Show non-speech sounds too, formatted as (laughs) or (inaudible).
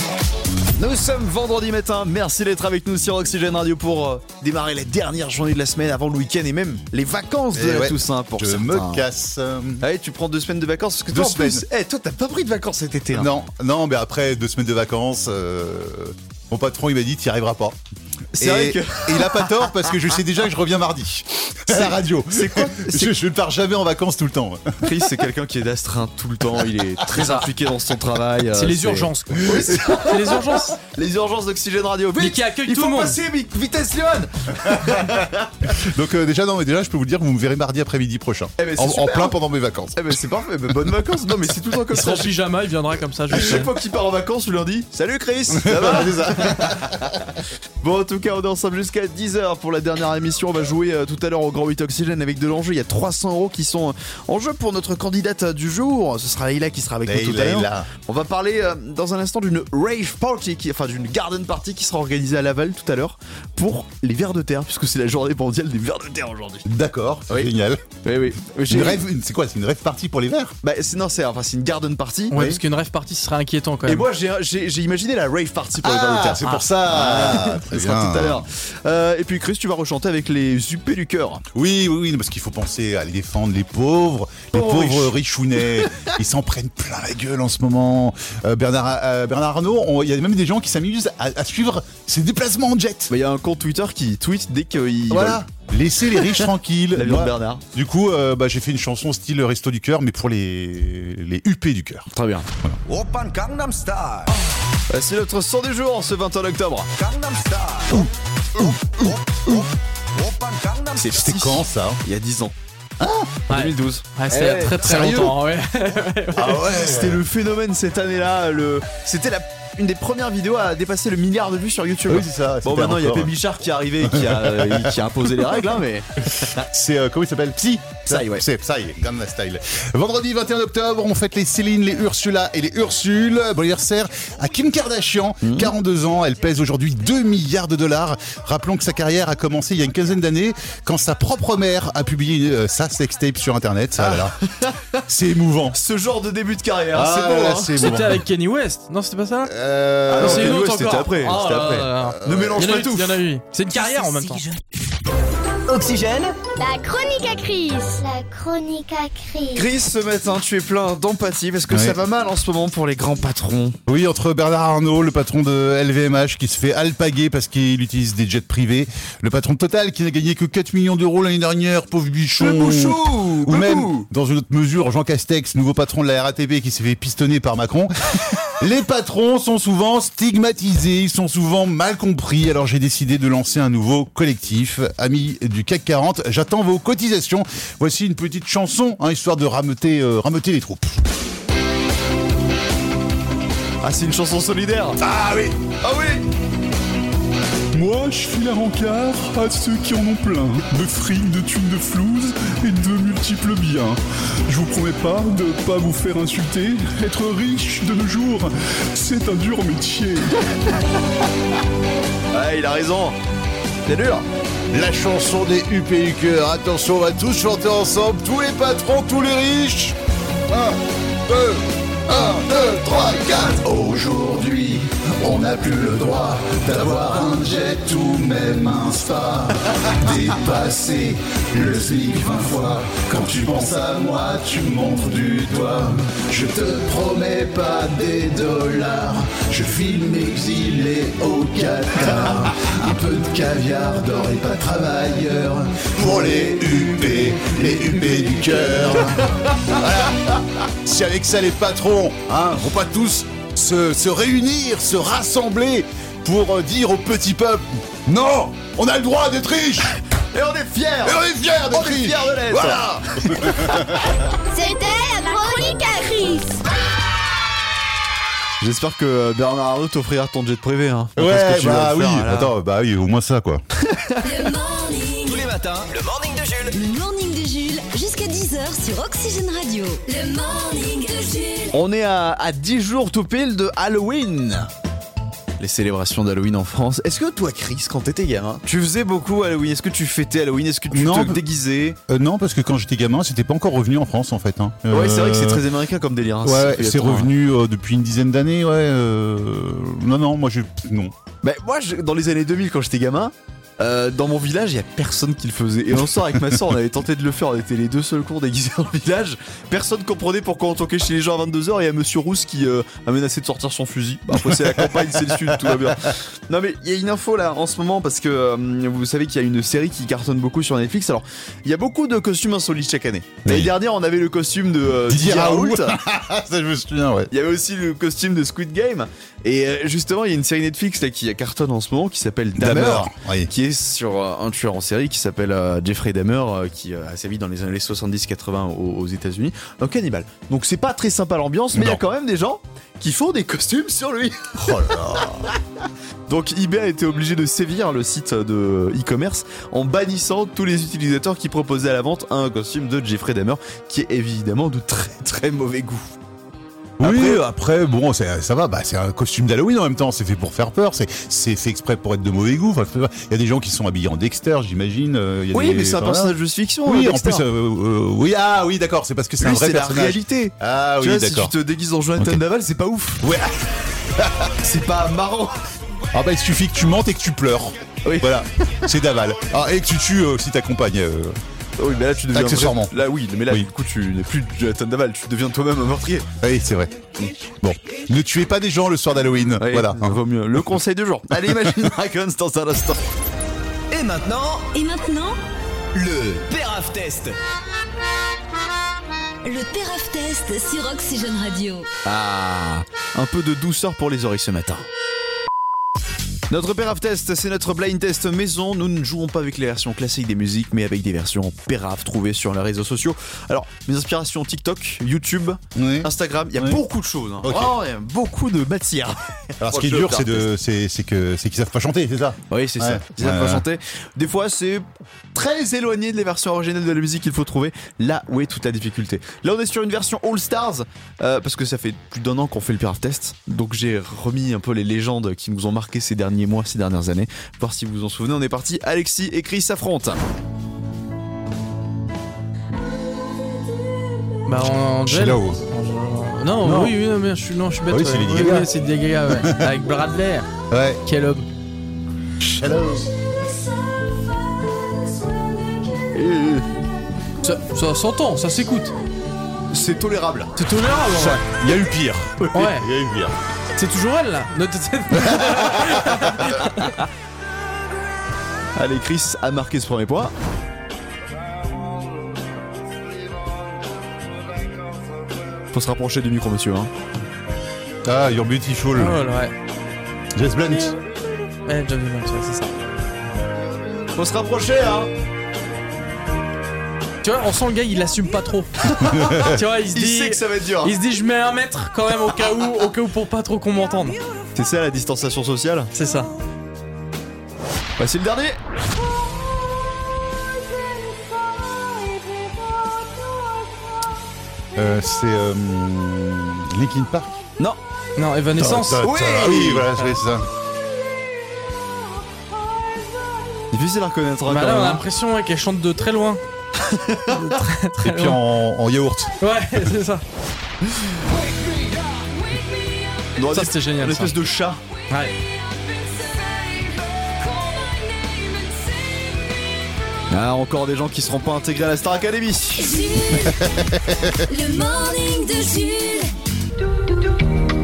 Nous sommes vendredi matin, merci d'être avec nous sur Oxygène Radio pour euh, démarrer la dernière journée de la semaine avant le week-end et même les vacances de Eh la ouais, Toussaint pour Je certains. me casse. Allez, tu prends deux semaines de vacances parce que Deux toi en plus, semaines. eh, toi t'as pas pris de vacances cet été. hein. Non, non, mais après deux semaines de vacances, euh, mon patron il m'a dit t'y arriveras pas. C'est et, vrai que- et (laughs) il a pas tort parce que je sais déjà que je reviens mardi. C'est la radio. C'est (laughs) quoi C'est- Je, je ne pars jamais en vacances tout le temps. Chris, c'est quelqu'un qui est d'astreint tout le temps, il est très impliqué dans son travail. euh, C'est les (laughs) urgences. quoi. C'est les urgences. Les urgences d'Oxygène Radio. Vite, Mais qui accueille il tout faut le monde. passer, vi- vitesse Léon Donc euh, déjà non, mais déjà je peux vous le dire, vous me verrez mardi après-midi prochain, Eh ben, c'est en, super. en plein pendant mes vacances. Eh ben c'est parfait, ben, bonnes vacances. Non mais c'est tout le temps comme Il sera ça. en pyjama, il viendra comme ça. Je À sais. chaque fois qu'il part en vacances, je leur dis Salut Chris Ça va Bon, en tout cas, on est ensemble jusqu'à 10h pour la dernière émission. On va jouer euh, tout à l'heure au Grand 8 Oxygène avec de l'enjeu. Il y a 300 euros qui sont euh, en jeu pour notre candidate euh, du jour. Ce sera Leïla qui sera avec nous tout à l'heure. Leïla. On va parler euh, dans un instant d'une rave party, qui, enfin d'une garden party qui sera organisée à Laval tout à l'heure pour les vers de terre, puisque c'est la journée mondiale des vers de terre aujourd'hui. D'accord, c'est génial. Oui, oui. J'ai- Eh Une rêve, une- c'est quoi C'est une rêve partie pour les verts Bah, c'est, non, c'est, enfin, c'est une garden party. Ouais, parce qu'une rêve partie ce serait inquiétant quand Et même. moi, j'ai, j'ai- j'ai imaginé la rave party pour les vers de terre. Ah, c'est pour ça. Ce Très sera bien. tout à l'heure. Euh, et puis Chris, tu vas rechanter avec les huppés du cœur. Oui, oui, oui, parce qu'il faut penser à les défendre, les pauvres, les Pauvres pauvres richounets. (laughs) Ils s'en prennent plein la gueule en ce moment. Euh, Bernard, euh, Bernard Arnault, on- il y a même des gens qui s'amusent à, à suivre ses déplacements en jet. Bah, Il y a un compte Twitter qui tweet dès qu'il. voilà. Laissez (laughs) les riches tranquilles. La viande Moi, Bernard. Du coup, euh, bah, j'ai fait une chanson style Resto du cœur, mais pour les, les huppés du cœur. Très bien. 오빤 강남 스타일 Euh, C'est notre 100 du jour ce 21 octobre. 강남 스타일 오빤 강남 스타일 C'était quand ça Il y a 10 ans. Ouais. 2012. Ouais, c'est il y a Eh, très très sérieux longtemps. ouais. Ah ouais C'était le phénomène cette année-là. Le... C'était la... une des premières vidéos à dépasser le milliard de vues sur YouTube. Oui, c'est ça. Bon, c'était maintenant, il y a encore- Baby Shark qui est arrivé et qui a, euh, qui a imposé les règles, hein, mais. C'est euh, comment il s'appelle Psy Psy, ouais. C'est Psy, Gangnam Style. Vendredi 21 octobre, on fête les Céline, les Ursula et les Ursules. Bon anniversaire à Kim Kardashian, Hmm. 42 ans. Elle pèse aujourd'hui 2 milliards de dollars. Rappelons que sa carrière a commencé il y a une quinzaine d'années quand sa propre mère a publié euh, sa sextape sur Internet. Ah là là. (laughs) C'est émouvant. Ce genre de début de carrière, Ah (laughs) c'est beau. là, hein. c'est émouvant. C'était avec Kenny West. Non, c'était pas ça. Euh, Ah Non, non, c'est une Kanye autre West, encore. c'était après, Oh c'était là après. là là. Ne mélange Il y en a pas eu, tout. Il y en a eu. C'est une carrière Ah, en même temps. Oxygène La chronique à Chris. La chronique à Chris. Chris, ce matin, tu es plein d'empathie parce que Ouais. ça va mal en ce moment pour les grands patrons. Oui, entre Bernard Arnault, le patron de LVMH, qui se fait alpaguer parce qu'il utilise des jets privés, le patron de Total, qui n'a gagné que 4 millions d'euros l'année dernière, pauvre bichon. Ou même, dans une autre mesure, Jean Castex, nouveau patron de la RATP, qui s'est fait pistonner par Macron. Les patrons sont souvent stigmatisés, ils sont souvent mal compris, alors j'ai décidé de lancer un nouveau collectif, amis du CAC 40, j'attends vos cotisations. Voici une petite chanson, hein, histoire de rameuter, euh, rameuter les troupes. Ah, c'est une chanson solidaire. Ah oui Ah oui Moi, je file un rencard à ceux qui en ont plein. De fric, de thunes, de flouze et de multiples biens. Je vous promets pas de pas vous faire insulter. Être riche de nos jours, c'est un dur métier. Ah, il a raison. C'est dur. La chanson des UPU cœur. Attention, on va tous chanter ensemble. Tous les patrons, tous les riches. 1, 2, 1, 2, 3, 4. Aujourd'hui, on n'a plus le droit d'avoir un jet ou même un spa. Dépasser le SMIC 20 fois. Quand tu penses à moi, tu me montres du doigt. Je te promets pas des dollars. Je filme exilé au Qatar. Un peu de caviar, d'or et pas travailleur. Pour les UP, les UP du cœur. Si avec ça les patrons, hein, vont pas tous se, se réunir, se rassembler pour euh, dire au petit peuple Non, on a le droit d'être riche Et on est fiers. Et on est fiers On d'être est riche fiers de l'être. Voilà C'était la chronique à Chris. J'espère que euh, Bernard Arnault t'offrira ton jet privé. Hein. Parce que tu vas le faire, là. bah oui, au moins ça quoi. Le morning. tous les matins le morning de Jules Le morning de Jules jusqu'à 10h sur Oxygène Radio. Le morning de Jules. On est à, à 10 jours tout pile de Halloween. les célébrations d'Halloween en France. Est-ce que toi, Chris, quand t'étais gamin, tu faisais beaucoup Halloween Est-ce que tu fêtais Halloween Est-ce que tu Non. te déguisais Euh, non, parce que quand j'étais gamin, c'était pas encore revenu en France en fait. hein. Ouais, c'est vrai que c'est Euh, très américain comme délire. hein, Ouais, ça, c'est attends. revenu euh, depuis une dizaine d'années, ouais. euh, Non, non, moi je. (laughs) Non. Bah, moi, je- dans les années 2000, quand j'étais gamin, euh, dans mon village, il y a personne qui le faisait. Et un soir, avec ma soeur, on avait tenté de le faire. On était les deux seuls cons déguisés dans le village. Personne comprenait pourquoi on toquait chez les gens à 22h. Et il y a Monsieur Rousse qui euh, a menacé de sortir son fusil. Bah, après, c'est la campagne, c'est le sud, tout va bien. Non, mais il y a une info là en ce moment parce que euh, vous savez qu'il y a une série qui cartonne beaucoup sur Netflix. Alors, il y a beaucoup de costumes insolites chaque année. L'année dernière, on avait le costume de euh, Didier Didier Raoult. Raoult. Ah, ça, je me souviens, ouais. Il y avait aussi le costume de Squid Game. Et euh, justement, il y a une série Netflix là, qui cartonne en ce moment qui s'appelle Dahmer. Oui. Qui est sur euh, un tueur en série qui s'appelle euh, Jeffrey Dahmer, euh, qui euh, a sa vie dans les années 70-80 aux, aux États-Unis, un cannibale. Donc c'est pas très sympa l'ambiance, mais il y a Non. quand même des gens qui font des costumes sur lui. (laughs) Donc eBay a été obligé de sévir le site de e-commerce en bannissant tous les utilisateurs qui proposaient à la vente un costume de Jeffrey Dahmer, qui est évidemment de très très mauvais goût. Oui, après, bon, c'est- ça va, bah, c'est un costume d'Halloween en même temps, c'est fait pour faire peur, c'est- c'est fait exprès pour être de mauvais goût. enfin, je sais pas. Il y a des gens qui sont habillés en Dexter, j'imagine. euh, il y a Oui, des- mais c'est un enfin, voilà. personnage de fiction. Oui, euh, en Dexter. plus, euh, euh, oui, ah oui, d'accord, c'est parce que c'est Lui, un vrai c'est la personnage. réalité. Ah tu oui, vois, si d'accord. tu te déguises en Jonathan Ok. Daval, c'est pas ouf. Ouais. (laughs) C'est pas marrant. Ah bah il suffit que tu mentes et que tu pleures. Oui. (laughs) Voilà, c'est d'aval. Ah, et que tu tues euh, aussi ta compagne. euh. Oui, mais là, tu deviens. Accessoirement. Là, oui, mais là, Oui. du coup, tu n'es plus Jonathan Daval, tu deviens toi-même un meurtrier. Oui, c'est vrai. Bon, ne tuez pas des gens le soir d'Halloween. Oui, Voilà. hein. ça vaut mieux. Le conseil du jour. Allez, imagine Dragons dans un instant. Et maintenant, Et maintenant, le Pérave Test. le Teraf Test sur Oxygène Radio. Ah, un peu de douceur pour les oreilles ce matin. Notre Pérave Test, c'est notre blind test maison. Nous ne jouons pas avec les versions classiques des musiques, mais avec des versions Pérave trouvées sur les réseaux sociaux. Alors, mes inspirations TikTok, YouTube, Oui. Instagram, il y a Oui. beaucoup de choses. hein. Ok. Vraiment, il y a beaucoup de matière. Alors ce qui est dur, c'est de, c'est, c'est que, c'est qu'ils savent pas chanter, c'est ça. Oui, c'est Ouais. ça. Ils savent Ouais, pas ouais. chanter. Des fois, c'est très éloigné des versions originales de la musique qu'il faut trouver. Là où est toute la difficulté. Là, on est sur une version All Stars, euh, parce que ça fait plus d'un an qu'on fait le Pirate Test. Donc, j'ai remis un peu les légendes qui nous ont marqué ces derniers mois, ces dernières années. Voir si vous vous en souvenez. On est parti. Alexis et Chris s'affrontent. Bah, en en duel. Hello. Non, Non. oui, oui, non, mais je suis, non, je suis bête. Ah oui, c'est ouais. Lady Oui, Gaga. oui, c'est Lady Gaga, ouais. (laughs) Avec Bradley. Ouais. Quel homme. Hello. Ça, ça s'entend, ça s'écoute. C'est tolérable. C'est tolérable. en vrai. Il y a eu pire. Ouais. Il y a eu pire. C'est toujours elle là. Notre (laughs) tête. Allez, Chris a marqué ce premier point. Faut se rapprocher du micro, monsieur. Hein. Ah, Your Beautiful. ouais. Jess Blunt. Ouais, Johnny Mann, ouais, c'est ça. Faut se rapprocher, hein. Tu vois, on sent le gars, il assume (laughs) pas trop. tu vois, il se Il dit. sait que ça va être dur. hein. Il se dit, je mets un mètre quand même au cas où, au cas où pour pas trop qu'on m'entende. C'est ça la distanciation sociale C'est ça. Bah, c'est le dernier Euh, c'est euh, Linkin Park. Non Non, Evanescence. Ta- ta- ta- Oui. oui, voilà, c'est ça. Difficile à reconnaître. hein, Bah quand là, on a même, hein. l'impression ouais, qu'elle chante de très loin. De très, très Et puis en, loin. en yaourt. Ouais, (laughs) c'est ça. On aurait Ça, dit- c'était génial, Une ça. espèce de chat. Ouais. Ah, encore des gens qui seront pas intégrés à la Star Academy. Jules, le morning de Jules.